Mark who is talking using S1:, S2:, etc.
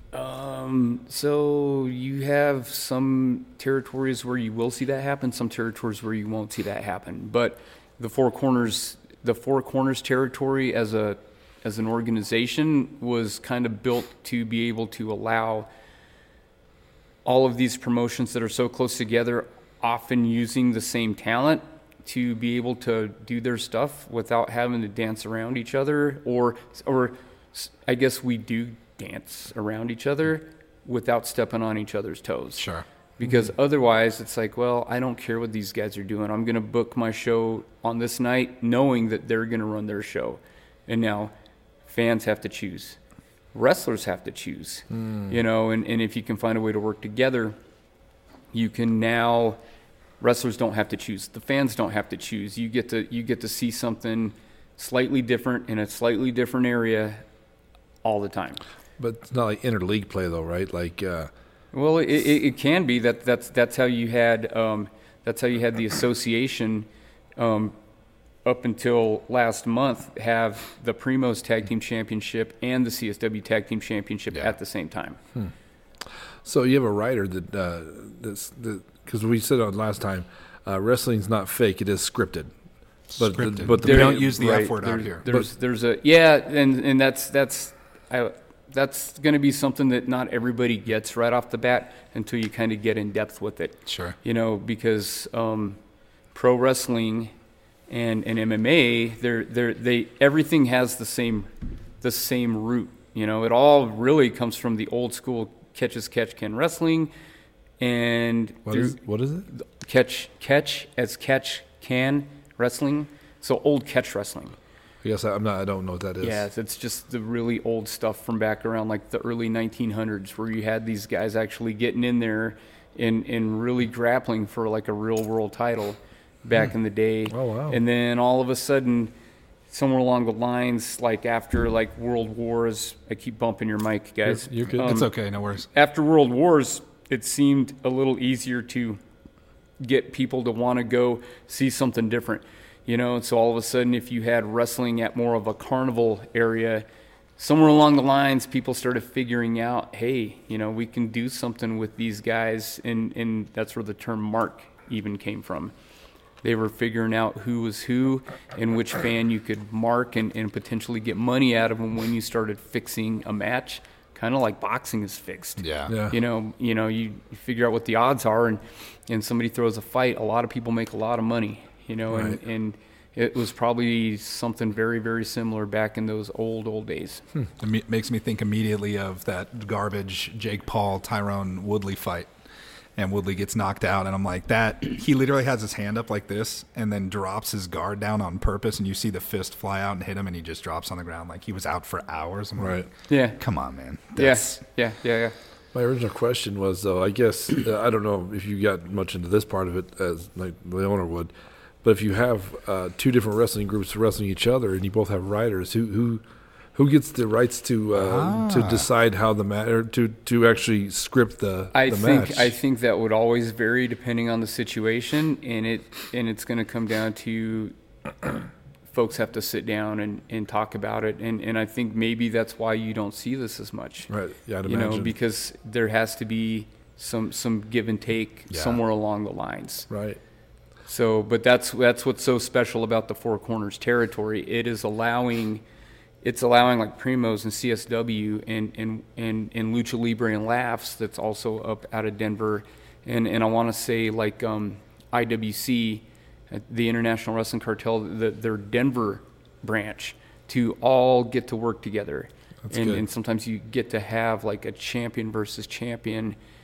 S1: Um, so you have some territories where you will see that happen, some territories where you won't see that happen. But the Four Corners, the Four Corners territory as a as an organization was kind of built to be able to allow all of these promotions that are so close together, often using the same talent to be able to do their stuff without having to dance around each other, or or s- I guess we do dance around each other without stepping on each other's toes.
S2: Sure.
S1: Because otherwise, it's like, well, I don't care what these guys are doing. I'm going to book my show on this night knowing that they're going to run their show. And now fans have to choose, wrestlers have to choose, you know, and, and if you can find a way to work together, you can now wrestlers don't have to choose the fans don't have to choose you get to you get to see something slightly different in a slightly different area all the time
S3: But it's not like interleague play though, right? Like uh,
S1: Well, it, it, it can be that that's that's how you had um, that's how you had the association um, up until last month have the Primos Tag Team Championship and the CSW Tag Team Championship
S2: Yeah.
S1: at the same time.
S3: so you have a writer that uh, that's that because we said on last time, uh, wrestling's not fake; it is scripted. But the-
S2: Scripted.
S3: but the
S2: they
S3: pa-
S2: don't use the
S1: right,
S2: F word out
S1: there's-
S2: here.
S1: There's there's a yeah, and and that's that's I, that's going to be something that not everybody gets right off the bat until you kind of get in depth with it.
S2: Sure.
S1: you know, because um, pro wrestling and, and MMA, they're, they're, they everything has the same the same root. You know, it all really comes from the old school catch as catch can wrestling, and
S3: What
S1: through-
S3: is what is it?
S1: catch catch as catch can wrestling. So old catch wrestling.
S3: I guess I, I'm not. I don't know what that is.
S1: Yeah, it's- it's just the really old stuff from back around like the early 1900s, where you had these guys actually getting in there and and really grappling for like a real world title back in the day.
S3: Oh, wow.
S1: And then all of a sudden, somewhere along the lines, like after like World Wars, I keep bumping your mic, guys. Um,
S3: you're good.
S2: it's okay. No worries.
S1: After World Wars, it seemed a little easier to get people to want to go see something different, you know. And so all of a sudden, if you had wrestling at more of a carnival area, somewhere along the lines, people started figuring out, hey, you know, we can do something with these guys, and and that's where the term mark even came from. They were figuring out who was who and which fan you could mark and, and potentially get money out of them when you started fixing a match, kind of like boxing is fixed
S2: Yeah.
S3: Yeah.
S1: you know you know you you figure out what the odds are and and somebody throws a fight a lot of people make a lot of money you know
S3: Right.
S1: and and it was probably something very very similar back in those old old days
S2: It me- makes me think immediately of that garbage Jake Paul Tyrone Woodley fight. And Woodley gets knocked out, and I'm like, that. He literally has his hand up like this and then drops his guard down on purpose. And you see the fist fly out and hit him, and he just drops on the ground like he was out for hours. I'm
S3: Right.
S2: Like,
S1: yeah
S2: Come on, man.
S1: yes yeah. yeah yeah yeah
S3: My original question was though. I guess uh, I don't know if you got much into this part of it as like the owner would, but if you have uh, two different wrestling groups wrestling each other and you both have writers, who who who gets the rights to uh, to decide how the matter to to actually script the
S1: I
S3: the
S1: think
S3: match?
S1: I think that would always vary depending on the situation, and it and it's going to come down to folks have to sit down and, and talk about it, and and I think maybe that's why you don't see this as much.
S3: right. Yeah, I'd
S1: you
S3: imagine.
S1: know because there has to be some some give and take
S2: Yeah.
S1: somewhere along the lines
S3: right.
S1: so but that's that's what's so special about the four corners territory it is allowing it's allowing like primos and csw and and and, and lucha libre and laughs that's also up out of denver and and i want to say like um iwc uh, the international wrestling cartel the, their denver branch to all get to work together
S3: That's
S1: and,
S3: good.
S1: and sometimes you get to have like a champion versus champion